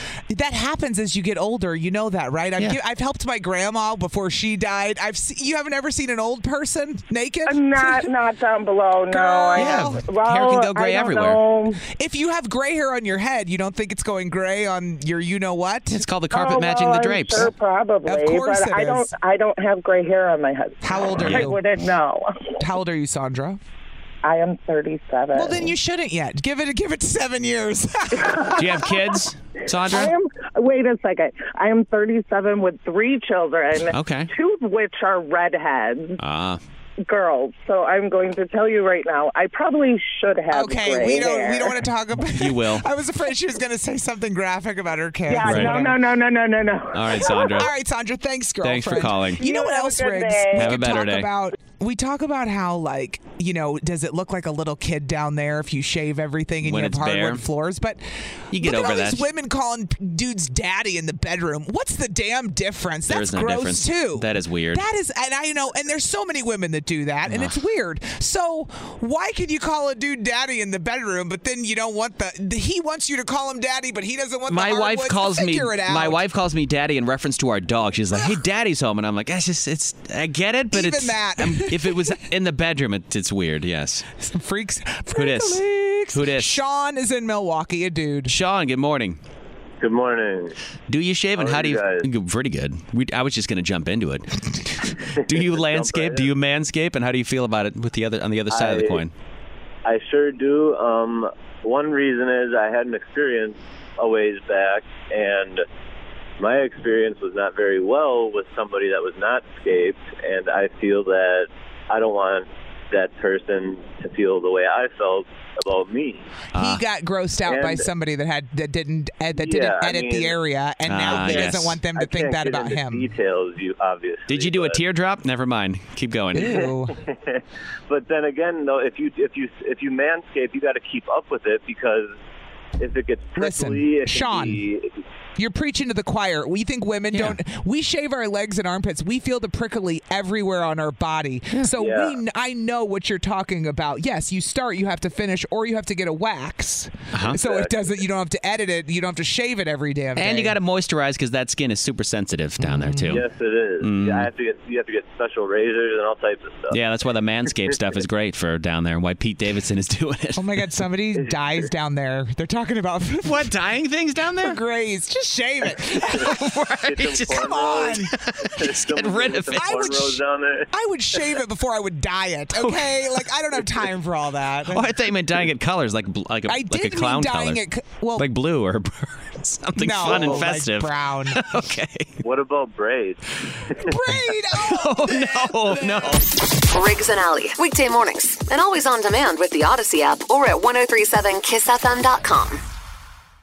That happens as you get older. You know that, right? I've, gi- I've helped my grandma before she died. I've se- you haven't ever seen an old person naked? Not not down below. No. I Girl. haven't. Well, I don't know. If you have gray hair on your head, you don't think it's going gray on your you know what? It's called the Oh, well, I'm Sure, probably. Of course but it I don't. is. I don't have gray hair on my head. How old are I you? wouldn't know. How old are you, Sandra? I am 37. Well, then you shouldn't yet. Give it give it seven years. Do you have kids, Sandra? I am. Wait a second. I am 37 with three children. Okay. Two of which are redheads, Uh. Ah. girls. So I'm going to tell you right now. I probably should have. Okay, gray we don't hair. we don't want to talk about. You will. I was afraid she was going to say something graphic about her kids. Yeah. Right. No. No. No. No. No. No. No. All right, Sandra. All right, Sandra. Thanks, girlfriend. Thanks for calling. You know what else, good Riggs? day. We Have a could better talk day. About, we talk about how, like, you know, does it look like a little kid down there if you shave everything and When you have it's hardwood bare. floors? But You get look at over all that. these women calling p- dudes daddy in the bedroom. What's the damn difference? There That's is no gross difference. too. That is weird. That is, and I know, and there's so many women that do that, Ugh. and it's weird. So why could you call a dude daddy in the bedroom, but then you don't want the, the he wants you to call him daddy, but he doesn't want my the wife hardwoods? calls me Figure It out. my wife calls me daddy in reference to our dog. She's like, "Hey, daddy's home," and I'm like, "That's just it's I get it, but Even it's that. um, if it was in the bedroom, it, it's weird." Yes, freaks. Who dis? Who dis? Sean is in Milwaukee, a dude. Sean, good morning. Good morning. Do you shave and How how, are do you you? Pretty good. We, I was just gonna jump into it. do you landscape? Do you manscape? And how do you feel about it with the other on the other side of the I- coin? I sure do. Um, one reason is I had an experience a ways back, and my experience was not very well with somebody that was not scaped, and I feel that I don't want that person to feel the way I felt about me. he got grossed out by And- somebody that had that didn't ed- that didn't Yeah, I edit mean- the area, and now Ah, he yes. doesn't want them to I think can't that get about into him. Details, you obviously. Did you do a teardrop? Never mind. Keep going. but then again, though, if you if you if you manscape, you got to keep up with it because if it gets Listen, prickly, it can Sean. be, You're preaching to the choir. We think women don't. We shave our legs and armpits. We feel the prickly everywhere on our body. So Yeah. we, kn- I know what you're talking about. Yes, you start, you have to finish, or you have to get a wax, Uh-huh. so it doesn't. You don't have to edit it. You don't have to shave it every damn day. And you got to moisturize because that skin is super sensitive down there too. Yes, it is. Mm. Yeah, I have to get you have to get special razors and all types of stuff. Yeah, that's why the Manscaped stuff is great for down there and why Pete Davidson is doing it. Oh my God! Somebody dies down there. They're talking about what dying things down there? Grays, just shave it. Just- come on. Just get rid of it. I would, sh- I would shave it before I would dye it. Okay, like I don't have time for all that. Oh, I thought you meant dying it colors, like bl- like a, I like a did mean clown dyeing color, it co- well- like blue or something No, fun and like festive. brown. okay. What about braids? Braid. Oh, no, no. Riggs and Alley, weekday mornings, and always on demand with the Odyssey app or at 1037kissfm.com.